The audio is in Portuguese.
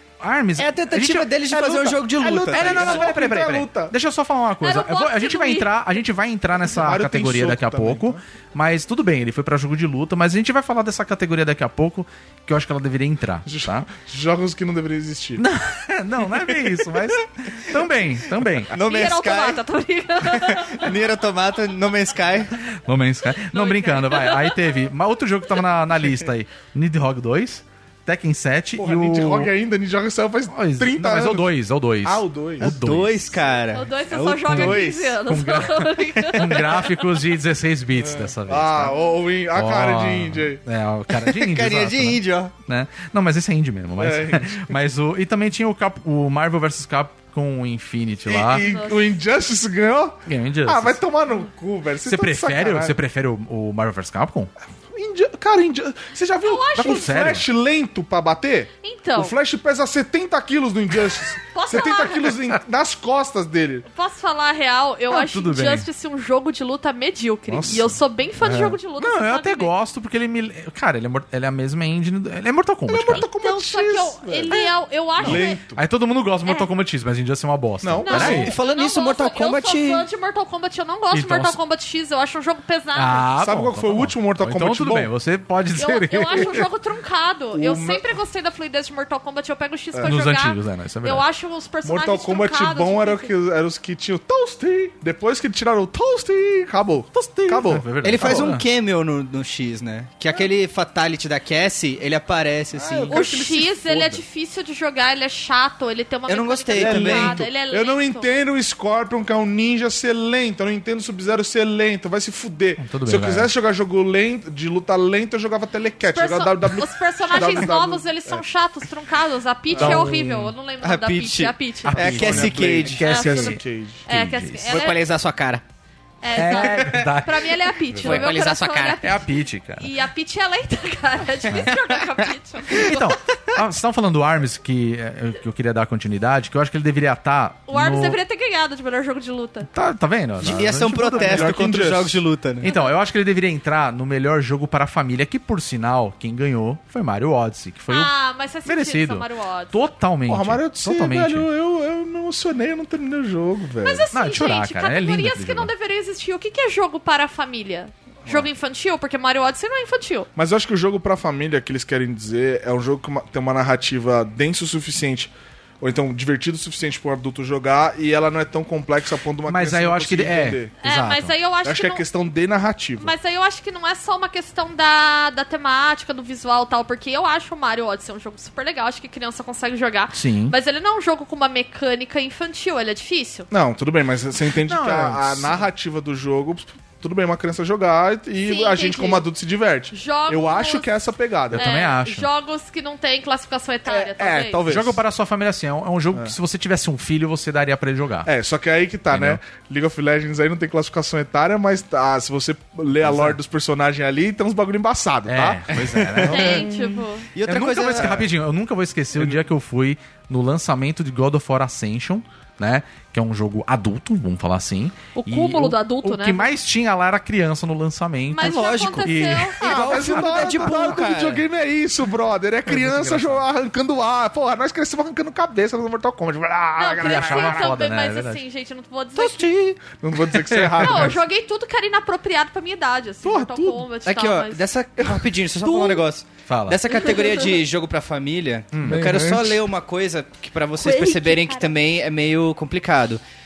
Arms... É a tentativa gente- deles de é fazer luta. um jogo de É luta. luta. É, tá não, não, ligado? um não, peraí, peraí, peraí, Luta é peraí. luta. Deixa eu só falar uma coisa. Era o Eu vou- a boxe gente do vai Wii. entrar, a gente vai entrar nessa Mario tem categoria soco daqui a também, pouco, então. mas tudo bem, ele foi pra jogo de luta, mas a gente vai falar dessa categoria daqui a pouco, que eu acho que ela deveria entrar, tá? Jogos que não deveriam existir. não, não é bem isso, mas também, também. No Man's Nier Automata, Sky, tô brincando. Nier Automata, No Man's Sky. No Man's Sky. Não, brincando, vai. Aí teve ma- outro jogo que tava na, na lista aí. Nidhogg 2, Tekken 7 Porra, e o... Ninja Rock ainda, Ninja Rock saiu faz Pois, 30 não, mas é o anos. 2, é o 2. Ah, o dois. O É 2. Dois, cara. O 2 você É só o joga há dois. 15 anos. Com gráficos de 16 bits dessa vez. Ah, tá? ou o in- a cara de índia aí. É, o cara de índio. Carinha exato, de né? índio, ó. né? Não, mas esse é indie mesmo. Mas, É, mas o, e também tinha o, Cap, o Marvel vs Capcom Infinity E- lá. E, o Injustice ganhou? Ganhou Injustice. Ah, vai tomar no cu, velho. Vocês Você tão de prefere, sacanagem. Ah, você prefere o, o Marvel vs Capcom? Indi- Cara, India... você já viu Eu acho- um Sério? flash lento pra bater? Então. O flash pesa 70 quilos do Injustice. Posso 70 falar? quilos em- nas costas dele. Posso falar a real? Eu Ah, acho tudo bem. Injustice um jogo de luta medíocre. Nossa. E eu sou bem fã de jogo de luta. Não, você eu sabe até bem. gosto, porque ele me. Cara, ele é, mor- ele é a mesma engine. do- Ele é Mortal Kombat. cara. Tá Mortal Kombat Então, só que eu, X, ele é, eu acho... Lento. Aí todo mundo gosta do Mortal Kombat X, mas Injustice é uma bosta. Não, Não, Peraí. E falando eu nisso, gosto, Mortal Kombat- Eu sou fã de Mortal Kombat, eu não gosto de Então, Mortal se- Kombat X, eu acho um jogo pesado. Ah, Sabe bom, qual que foi tá o bom. último Mortal então, Kombat tudo bom? bem, você pode Eu, dizer. eu acho um jogo O truncado. eu me- sempre gostei da fluidez de Mortal Kombat. Eu pego o X pra Nos jogar. antigos, é, né? Isso é eu verdade. acho os personagens Mortal Kombat truncados, tipo, bom era, o que, difíceis. era os que tinham Toasty. Depois que tiraram o Toasty, acabou. Toasty. Acabou. É verdade. Ele faz Tá bom, um né? cameo no, no X, né? Que aquele fatality da Cassie, ele aparece assim. eu É. O quero que ele se X, ele é foda. difícil de jogar, ele é chato, ele tem uma Eu não mecânica gostei também. truncada, Ele é lento. Eu não entendo o Scorpion, que é um ninja ser lento. Eu não entendo o Sub-Zero ser lento. Vai se fuder. Tudo Se bem, eu vai. quisesse jogar jogo lento, de luta lenta, eu jogava Telecat. Perso- Jogava WW. Os personagens WW. novos, eles são chatos, truncados. A Peach um- é horrível. Eu não lembro o A nome da Peach. Peach. É a Peach. É a né? Cassie Cage. Quer Ah, ser tudo assim. bem. Cage. É, que assim, Foi ela é, equalizar sua cara. é, É exato. verdade. Pra mim, ela é a Vou Peach. no meu equalizar coração, sua ela é a cara. É a Peach, cara. E a Peach é lenta, cara. É difícil jogar com a Peach. Então, ah, vocês estão falando do Arms, que, eh, que eu queria dar continuidade, que eu acho que ele deveria estar. O Arms no... deveria ter ganhado de melhor jogo de luta. Tá, tá vendo? Devia Não, ser um não te muda protesto melhor que contra os Injustice. jogos de luta, né? Então, eu acho que ele deveria entrar no melhor jogo para a família, que por sinal, quem ganhou foi Mario Odyssey, que foi Ah, mas faz o sentido, merecido. seu Mario Odyssey. Totalmente. Porra, Mario Odyssey, é totalmente. velho, eu, eu me emocionei, eu não terminei o jogo, velho. Mas assim, Não, é de chorar, gente, cara, é lindo categorias aquele que jogo. não deveriam existir. O que que é jogo para a família? Jogo infantil, porque Mario Odyssey não é infantil. Mas eu acho que o jogo pra família que eles querem dizer é um jogo que uma- tem uma narrativa densa o suficiente. Ou então divertido o suficiente para um adulto jogar e ela não é tão complexa a ponto de uma Mas criança aí eu não acho que conseguir ele- é. entender. É, Exato. mas aí eu acho, Eu acho que, que é não... questão de narrativa. Mas aí eu acho que não é só uma questão da, da temática, do visual e tal, porque eu acho o Mario Odyssey um jogo super legal, acho que criança consegue jogar. Sim. Mas ele não é um jogo com uma mecânica infantil, ele é difícil. Não, tudo bem, mas você entende Não, que a, é, a sim. narrativa do jogo, tudo bem é uma criança jogar e Sim, a gente entendi. como adulto se diverte. Jogos- Eu acho que é essa pegada. É. também acho. Jogos que não tem classificação etária, É, talvez. é, talvez. Jogo para a sua família assim. É um é um jogo que se você tivesse um filho, você daria pra ele jogar. É, só que aí que tá, né? League of Legends aí não tem classificação etária, mas tá, se você lê a lore dos personagens ali, tem uns bagulho embaçado, tá? É, pois é. né? Tem, tipo... E outra eu nunca coisa... é- vou esquecer, rapidinho, eu nunca vou esquecer o dia que eu fui no lançamento de God of War Ascension, né? Que é um jogo adulto, vamos falar assim. O E cúmulo o- do adulto, o né? que mais tinha lá era criança no lançamento. Mas já lógico. aconteceu. Ah, Igual o Mas É o filme do da de Deadpool, cara. videogame é isso, brother. É criança jo- arrancando ar. Porra, nós crescemos arrancando cabeça no Mortal Kombat. Não, Ah, cresceu galera. achava também, foda, né? É mas verdade. assim, gente, eu não vou dizer... que- Não vou dizer que isso é errado, Não, eu mas... joguei tudo que era inapropriado pra minha idade, assim. Porra, Mortal tudo. Kombat e Aqui, tal, ó, Tá, mas- dessa... Rapidinho, deixa eu só falar um negócio. Fala. Dessa categoria de jogo pra família, Hum. eu quero só ler uma coisa que para vocês Quake, perceberem que cara. também é meio complicado.